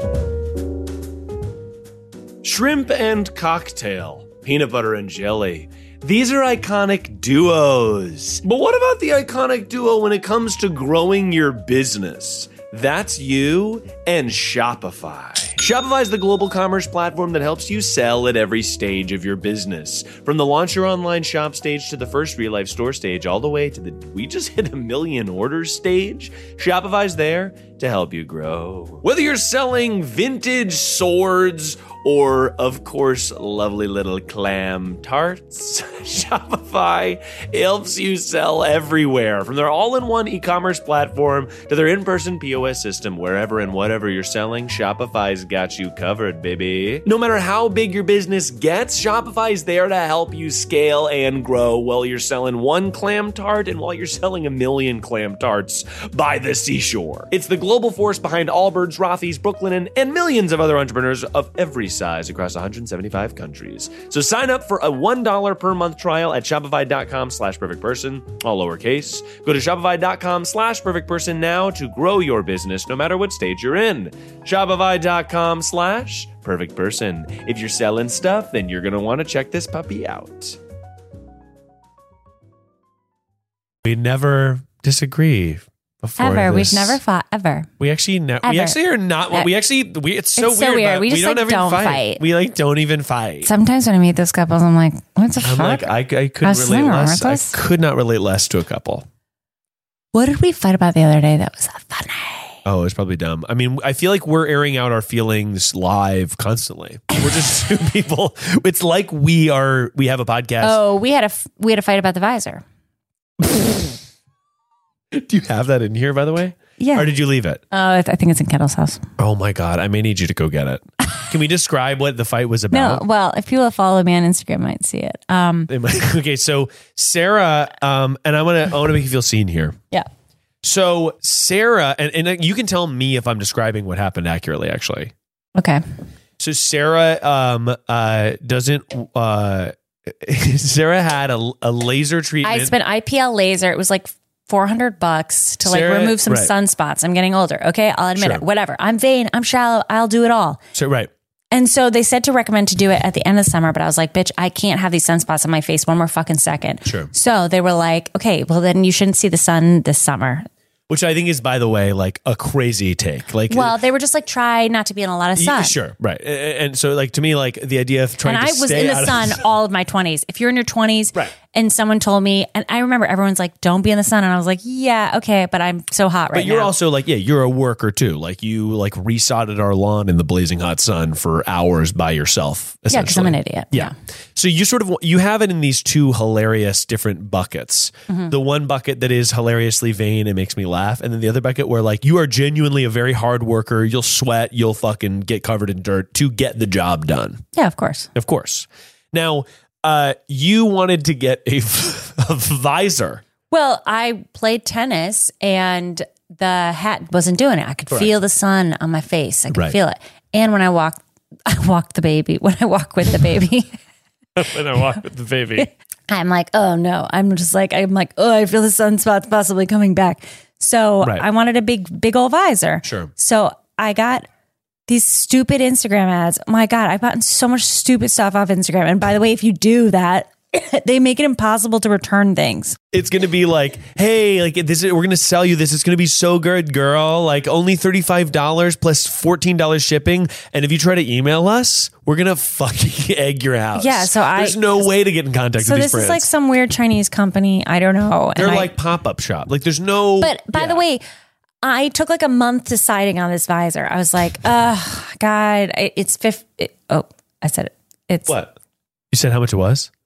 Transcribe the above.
Shrimp and cocktail, peanut butter and jelly. These are iconic duos. But what about the iconic duo when it comes to growing your business? That's you and Shopify. Shopify is the global commerce platform that helps you sell at every stage of your business. From the launch your online shop stage to the first real life store stage, all the way to the we just hit a million orders stage, Shopify's there to help you grow. Whether you're selling vintage swords, or, of course, lovely little clam tarts. Shopify helps you sell everywhere, from their all in one e commerce platform to their in person POS system, wherever and whatever you're selling, Shopify's got you covered, baby. No matter how big your business gets, Shopify's there to help you scale and grow while you're selling one clam tart and while you're selling a million clam tarts by the seashore. It's the global force behind Allbirds, Rothy's, Brooklyn, and, and millions of other entrepreneurs of every size across 175 countries. So sign up for a $1 per month trial at shopify.com slash perfect person, all lowercase. Go to shopify.com slash perfect person now to grow your business no matter what stage you're in. Shopify.com slash perfect person. If you're selling stuff, then you're going to want to check this puppy out. We never disagree. Before Ever. We've never fought ever. we actually ne- we Ever. actually are not. Uh, we actually we. It's so it's so weird. weird. but We just, don't, like, even don't fight. fight. We like don't even fight. Sometimes when I meet those couples, I'm like, what the I'm fuck? like I, I could I relate was slimmer, less. aren't I those? could not relate less to a couple. what did we fight about the other day that was so funny? Oh, it's probably dumb. I mean, I feel like we're airing out our feelings live constantly. We're just two people. It's like we are. We have a podcast. Oh, we had a f- we had a fight about the visor. Do you have that in here, by the way? Oh. Yeah. Or did you leave it? Oh, I, th- I think it's in Kettle's house. Oh my god! I may need you to go get it. Can we describe what the fight was No, about? well, if people follow me on Instagram, might see it. Um, They might- okay, so Sarah, um, and I want to I want to make you feel seen here. yeah, So Sarah, and, and you can tell me if I'm describing what happened accurately, actually. okay. So Sarah um uh doesn't uh Sarah had a, a laser treatment. I spent IPL laser. It was like 400 bucks to like Sarah- remove some right. sunspots. I'm getting older. Okay. I'll admit Sure. it. Whatever. I'm vain. I'm shallow. I'll do it all. so right. And so they said to recommend to do it at the end of summer, but I was like, bitch, I can't have these sunspots on my face one more fucking second. Sure. So they were like, okay, well, then you shouldn't see the sun this summer. Which I think is by the way like a crazy take. Like Well, they were just like, try not to be in a lot of y- sun. sure, right. A- a- And so like to me like the idea of trying And I to was stay in the out sun of, all of my 20s. If you're in your 20s Right. and someone told me, and I remember everyone's like, don't be in the sun. And I was like, yeah, okay, but I'm so hot right But you're now. also like, yeah, you're a worker too. Like you like resodded our lawn in the blazing hot sun for hours by yourself. yeah, because I'm essentially. an idiot. Yeah. So you sort of you have it in these two hilarious different buckets. Mm-hmm. The one bucket that is hilariously vain and makes me laugh, and then the other bucket where like you are genuinely a very hard worker. You'll sweat. You'll fucking get covered in dirt to get the job done. Yeah, of course. Of course. Now, uh, you wanted to get a, a visor. Well, I played tennis and the hat wasn't doing it. I could feel the sun on my face. I could Right. feel it. And when I walked, I walked the baby. When I walk with the baby, when I walk with the baby. I'm like, oh no. I'm just like, I'm like, oh, I feel the sunspots possibly coming back. So Right. I wanted a big, big old visor. Sure. So I got these stupid Instagram ads. My God, I've gotten so much stupid stuff off Instagram. And by the way, if you do that, they make it impossible to return things. it's gonna be like, hey, like this is we're gonna sell you this. It's gonna be so good, girl. Like only thirty five dollars plus fourteen dollars shipping. And if you try to email us, we're gonna fucking egg your house. Yeah, so I- there's no way to get in contact So with this these brands. is like some weird Chinese company. I don't know. And They're I- like pop up shop. Like there's no. But by Yeah. the way, I took like a month deciding on this visor. I was like, oh God, I- it's fifth. It, oh, I said it. It's what you said, how much it was?